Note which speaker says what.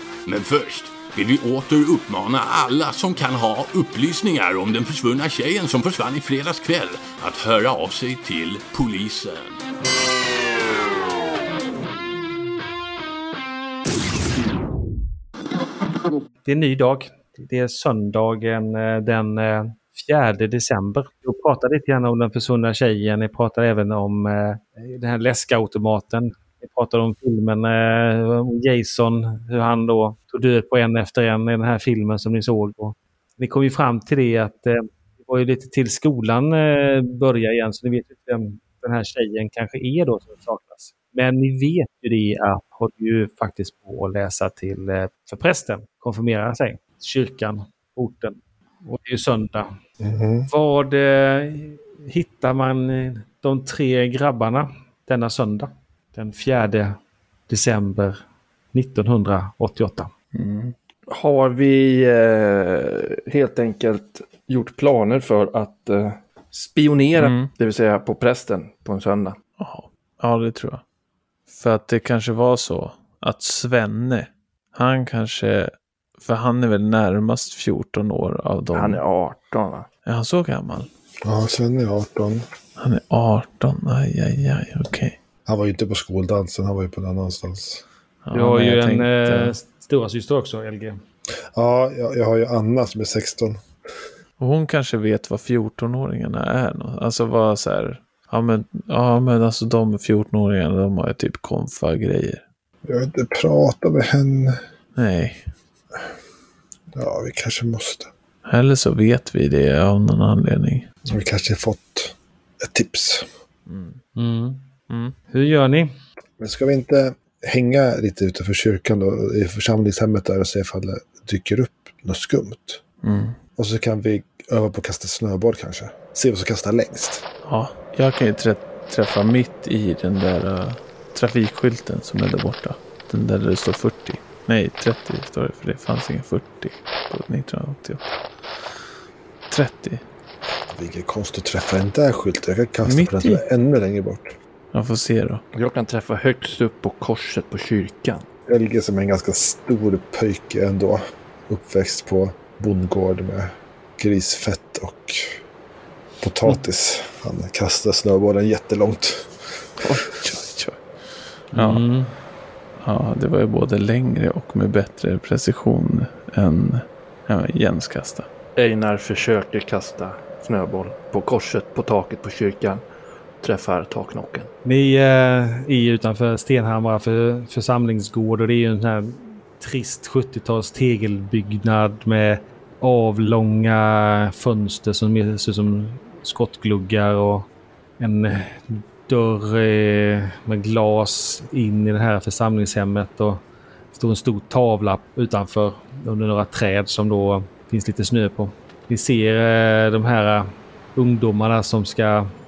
Speaker 1: Men först vill vi åter uppmana alla som kan ha upplysningar om den försvunna tjejen som försvann i fredags kväll att höra av sig till polisen.
Speaker 2: Det är en ny dag. Det är söndagen eh, den eh, 4 december. Jag pratade lite grann om den försvunna tjejen. Jag pratade även om eh, den här läskautomaten. Jag pratade om filmen eh, om Jason, hur han då tog död på en efter en i den här filmen som ni såg. Och vi kom ju fram till det att eh, det var ju lite till skolan eh, börjar igen så ni vet ju inte vem den här tjejen kanske är då som saknas. Men ni vet ju det att håller ju faktiskt på att läsa till eh, för prästen, konfirmera sig, kyrkan, orten. Och det är ju söndag.
Speaker 3: Mm-hmm.
Speaker 2: Vad eh, hittar man eh, de tre grabbarna denna söndag? Den 4 december 1988.
Speaker 4: Har vi eh, helt enkelt gjort planer för att eh, spionera,
Speaker 3: Mm.
Speaker 4: det vill säga på prästen, på en söndag?
Speaker 3: Ja, ja, det tror jag. För att det kanske var så att Svenne, han kanske, för han är väl närmast 14 år av dem.
Speaker 4: Han är 18 va?
Speaker 3: Är han så gammal?
Speaker 5: Ja, Sven är 18.
Speaker 3: Han är 18, aj, aj, aj, okej.
Speaker 5: Han var ju inte på skoldansen, han var ju på någon annanstans.
Speaker 3: Ja,
Speaker 2: Du har
Speaker 3: men
Speaker 2: ju
Speaker 3: jag
Speaker 2: en
Speaker 3: tänkte-
Speaker 2: eh, stora syster också, LG.
Speaker 5: Ja, jag, jag har ju Anna som är 16.
Speaker 3: Och hon kanske vet vad 14-åringarna är. nå- Alltså vad så här. Ja men, ja, men alltså de 14-åringarna de har ju typ konfa-grejer.
Speaker 5: Jag har inte pratat med henne.
Speaker 3: Nej.
Speaker 5: Ja, vi kanske måste.
Speaker 3: Eller så vet vi det av någon anledning.
Speaker 5: Så vi kanske fått ett tips.
Speaker 3: Mm.
Speaker 2: Hur gör ni?
Speaker 5: Men ska vi inte hänga lite utanför kyrkan då, i församlingshemmet där och se ifall det dyker upp något skumt?
Speaker 3: Mm.
Speaker 5: Och så kan vi öva på att kasta snöboll kanske. Se vad som kastar längst.
Speaker 3: Ja, jag kan ju trä träffa mitt i den där eh, trafikskylten som är där borta. Den där det står 40. Nej, 30 står det för det fanns ingen 40 på 1988. 30.
Speaker 5: Vilken konst att träffa den där skylten. Jag kan kasta
Speaker 3: Mitt
Speaker 5: på den som
Speaker 3: i.
Speaker 5: är ännu längre bort.
Speaker 3: Jag får se då.
Speaker 4: Jag kan träffa högst upp på korset på kyrkan.
Speaker 5: LG som är en ganska stor pöjke ändå. Uppväxt på bondgård med grisfett och potatis. Han kastar snöbollen jättelångt.
Speaker 3: Oj, oj, oj. Ja.
Speaker 2: Mm.
Speaker 3: ja, det var ju både längre och med bättre precision än ja, Jens kasta.
Speaker 4: Einar försöker kasta snöboll på korset på taket på kyrkan. Träffar taknocken.
Speaker 2: Ni eh, är ju utanför Stenhammar för församlingsgård och det är ju en sån här trist 70-tals tegelbyggnad med avlånga fönster som mer ser ut som skottgluggar och en eh, dörr eh, med glas in i det här församlingshemmet. Och det står en stor tavla utanför under några träd som då finns lite snö på. Ni ser eh, de här eh, ungdomarna som ska